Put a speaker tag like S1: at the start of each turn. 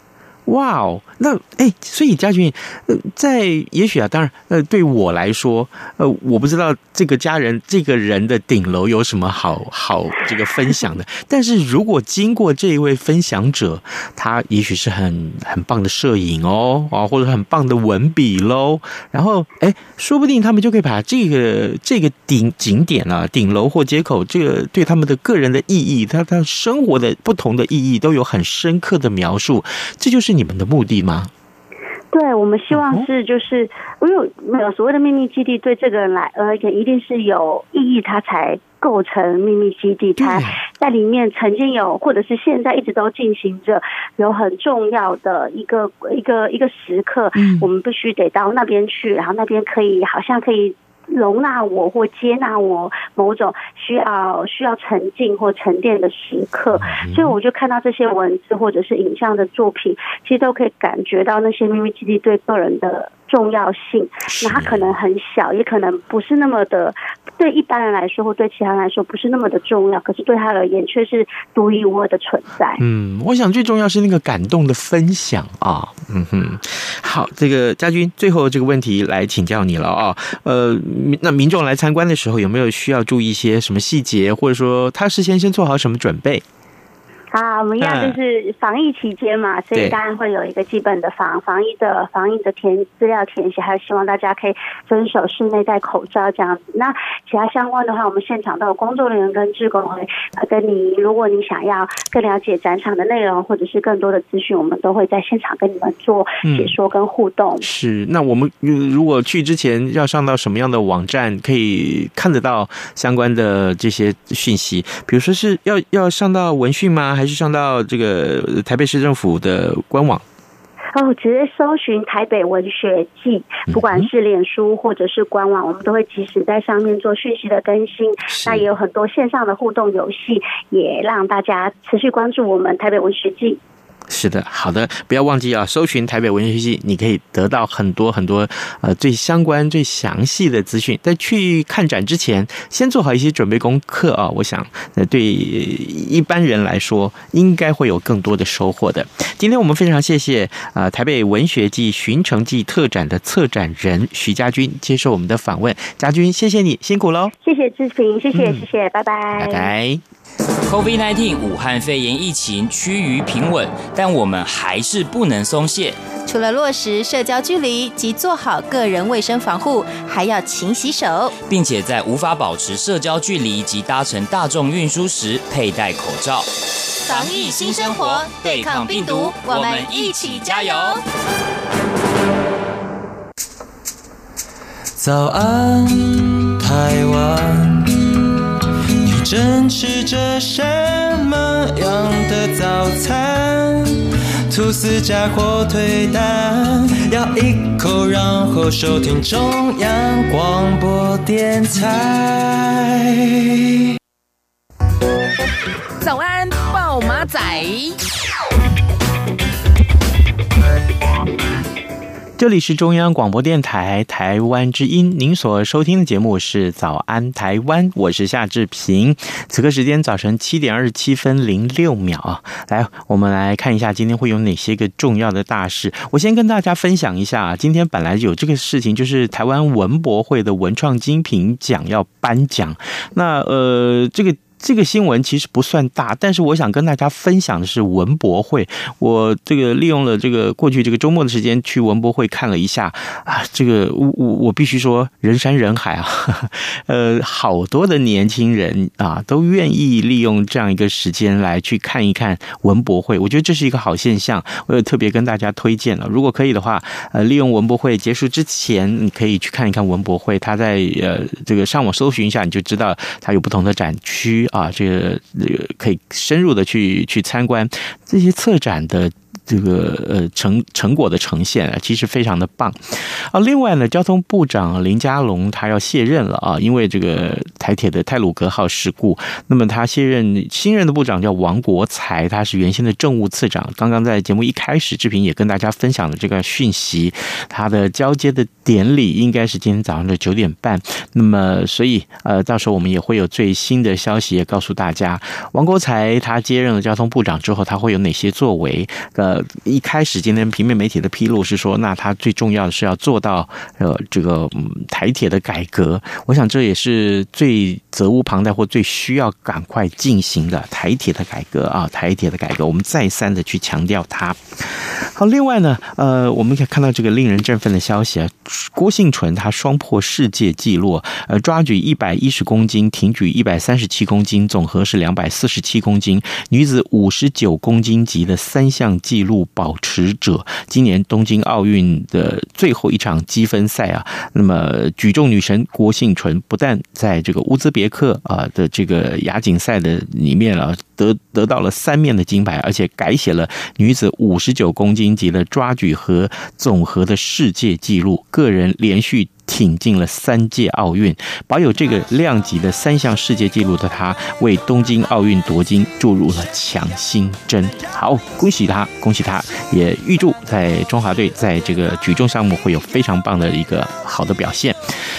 S1: 哇哦，那哎，所以嘉俊，呃，在也许啊，当然，呃，对我来说，呃，我不知道这个家人这个人的顶楼有什么好好这个分享的。但是如果经过这一位分享者，他也许是很很棒的摄影哦，啊，或者很棒的文笔喽，然后哎，说不定他们就可以把这个这个顶景点啊，顶楼或街口，这个对他们的个人的意义，他他生活的不同的意义，都有很深刻的描述。这就是。你们的目的吗？
S2: 对，我们希望是就是，因为没有所谓的秘密基地，对这个人来而言一定是有意义，他才构成秘密基地。他在里面曾经有，或者是现在一直都进行着有很重要的一个一个一个时刻，我们必须得到那边去，然后那边可以好像可以。容纳我或接纳我某种需要需要沉静或沉淀的时刻，所以我就看到这些文字或者是影像的作品，其实都可以感觉到那些秘密基地对个人的重要性。那它可能很小，也可能不是那么的对一般人来说，或对其他人来说不是那么的重要。可是对他而言，却是独一无二的存在。
S1: 嗯，我想最重要是那个感动的分享啊。嗯哼，好，这个家军最后这个问题来请教你了啊。呃，那民众来参观的时候，有没有需要注意一些什么细节，或者说他事先先做好什么准备？
S2: 啊，我们一样就是防疫期间嘛，所以当然会有一个基本的防防疫的防疫的填资料填写，还有希望大家可以遵守室内戴口罩这样子。那其他相关的话，我们现场都有工作人员跟志工会跟你，如果你想要更了解展场的内容或者是更多的资讯，我们都会在现场跟你们做解说跟互动。嗯、是，
S1: 那我们如果去之前要上到什么样的网站可以看得到相关的这些讯息？比如说是要要上到文讯吗？还是上到这个台北市政府的官网
S2: 哦，直接搜寻台北文学季，不管是脸书或者是官网，我们都会及时在上面做讯息的更新。那也有很多线上的互动游戏，也让大家持续关注我们台北文学季。
S1: 是的，好的，不要忘记啊！搜寻台北文学季，你可以得到很多很多呃最相关、最详细的资讯。在去看展之前，先做好一些准备功课啊！我想，那，对一般人来说，应该会有更多的收获的。今天我们非常谢谢啊、呃，台北文学季寻城记特展的策展人徐家军接受我们的访问。家军，谢谢你，辛苦喽！
S2: 谢谢志平，谢谢、谢谢，拜拜，
S1: 拜拜。
S3: COVID-19 武汉肺炎疫情趋于平稳，但我们还是不能松懈。
S4: 除了落实社交距离及做好个人卫生防护，还要勤洗手，
S3: 并且在无法保持社交距离及搭乘大众运输时佩戴口罩。
S5: 防疫新生活，对抗病毒，我们一起加油！
S6: 早安，台湾。正吃着什么样的早餐？吐司加火腿蛋，咬一口，然后收听中央广播电台。
S5: 早安，暴马仔。
S1: 这里是中央广播电台台湾之音，您所收听的节目是《早安台湾》，我是夏志平。此刻时间早晨七点二十七分零六秒啊，来，我们来看一下今天会有哪些个重要的大事。我先跟大家分享一下，今天本来有这个事情，就是台湾文博会的文创精品奖要颁奖。那呃，这个。这个新闻其实不算大，但是我想跟大家分享的是文博会。我这个利用了这个过去这个周末的时间去文博会看了一下啊，这个我我我必须说人山人海啊，呃，好多的年轻人啊都愿意利用这样一个时间来去看一看文博会，我觉得这是一个好现象。我也特别跟大家推荐了，如果可以的话，呃，利用文博会结束之前，你可以去看一看文博会。他在呃这个上网搜寻一下，你就知道它有不同的展区。啊，这个这个可以深入的去去参观这些策展的。这个呃成成果的呈现啊，其实非常的棒啊。另外呢，交通部长林佳龙他要卸任了啊，因为这个台铁的泰鲁格号事故。那么他卸任，新任的部长叫王国材，他是原先的政务次长。刚刚在节目一开始，志平也跟大家分享了这个讯息，他的交接的典礼应该是今天早上的九点半。那么所以呃，到时候我们也会有最新的消息也告诉大家。王国材他接任了交通部长之后，他会有哪些作为？呃。呃，一开始今天平面媒体的披露是说，那他最重要的是要做到呃这个嗯台铁的改革，我想这也是最责无旁贷或最需要赶快进行的台铁的改革。啊，台铁的改革，我们再三的去强调它。好，另外呢，呃，我们可以看到这个令人振奋的消息啊，郭幸纯他双破世界纪录，呃，抓举一百一十公斤，挺举一百三十七公斤，总和是两百四十七公斤，女子五十九公斤级的三项纪录保持者，今年东京奥运的最后一场积分赛啊，那么举重女神郭婞淳不但在这个乌兹别克啊的这个亚锦赛的里面啊得得到了三面的金牌，而且改写了女子五十九公斤级的抓举和总和的世界纪录，个人连续挺进了三届奥运，保有这个量级的三项世界纪录的他，为东京奥运夺金注入了强心针。好，恭喜他，恭喜他，也预祝在中华队在这个举重项目会有非常棒的一个好的表现。